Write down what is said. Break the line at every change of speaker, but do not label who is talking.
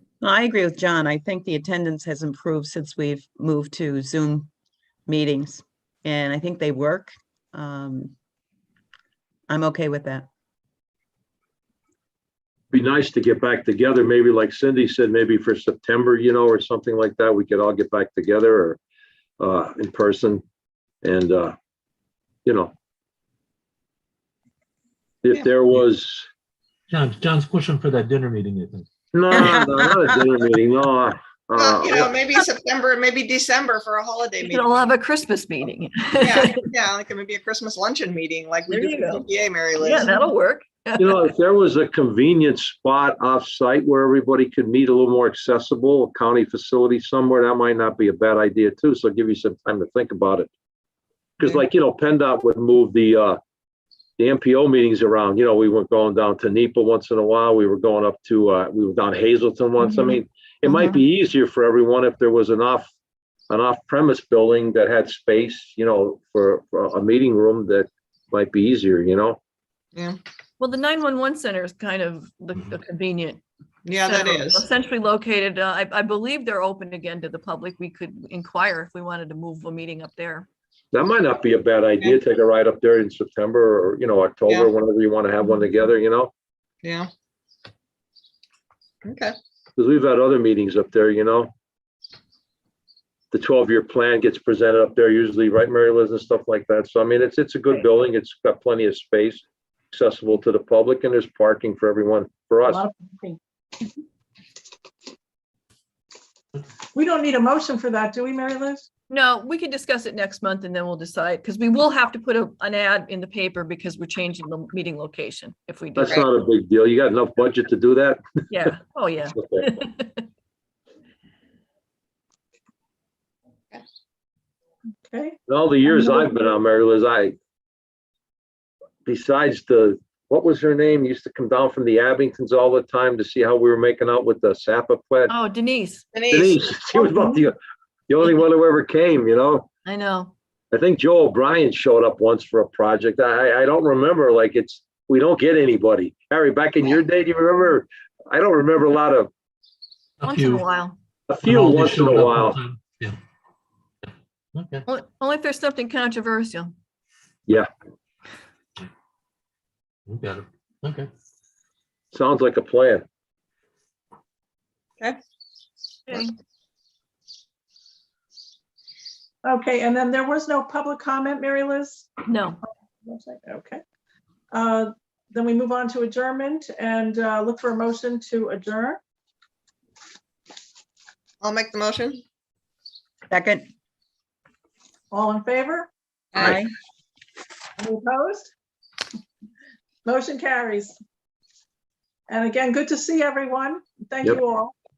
I agree with John. I think the attendance has improved since we've moved to Zoom meetings, and I think they work. Um, I'm okay with that.
be nice to get back together, maybe like Cindy said, maybe for September, you know, or something like that, we could all get back together or uh, in person and, uh, you know. If there was,
John, John's pushing for that dinner meeting, I think.
no, no, not a dinner meeting, no.
Well, you know,
uh,
maybe September, maybe December for a holiday
We
meeting.
will have a Christmas meeting.
Yeah, yeah, like maybe a Christmas luncheon meeting like we
There
do
you
for
go.
PTA, Mary
Yeah,
Liz.
that'll work.
You know, if there was a convenient spot off-site where everybody could meet a little more accessible, a county facility somewhere, that might not be a bad idea too. So give you some time to think about it. Because like, you know, PennDOT would move the, uh, the MPO meetings around, you know, we were going down to NEPA once in a while, we were going up to, uh, we were down Hazelton once. I
Mhm.
mean, it might be easier for everyone if there was an off, an off-premise building that had space, you know, for, for a meeting room that might be easier, you know?
Well, the 911 center is kind of the the convenient.
Mm-hmm. Yeah, that
center,
is.
Essentially located, uh, I, I believe they're open again to the public. We could inquire if we wanted to move a meeting up there.
That might not be a bad idea, take a ride up there in September or, you know, October,
Yeah.
whenever you want to have one together, you know?
Yeah. Okay,
Because we've had other meetings up there, you know? The twelve-year plan gets presented up there usually, right, Mary Liz, and stuff like that. So I mean, it's, it's a good building, it's got plenty of space, accessible to the public, and there's parking for everyone, for
A
us.
lot of parking. We don't need a motion for that, do we, Mary Liz?
No, we could discuss it next month and then we'll decide, because we will have to put a- an ad in the paper because we're changing the meeting location if we do.
That's
that.
not a big deal. You got enough budget to do that?
Yeah, oh, yeah.
Okay.
Okay,
In all the years I've been on Mary Liz, I, besides the, what was her name, used to come down from the Abingtons all the time to see how we were making out with the Sapa plant.
Oh, Denise,
Denise,
Denise, she was about the, the only one who ever came, you know?
I know.
I think Joe O'Brien showed up once for a project. I, I don't remember, like, it's, we don't get anybody. Harry, back in your day, do you remember? I don't remember a lot of,
A
Once in a
few.
while.
a few
Rinaldi
once in
showed up
a
one
while.
time. Yeah. Yeah. Okay.
Only only if there's something controversial.
We got it. Okay.
Sounds like a plan.
Okay.
okay, and then there was no public comment, Mary Liz?
No,
Okay. Uh, Then we move on to adjournment and uh, look for a motion to adjourn.
I'll make the motion.
Second.
All in favor?
Aye.
Any opposed? Motion carries. And again, good to see everyone. Thank
Yep.
you all.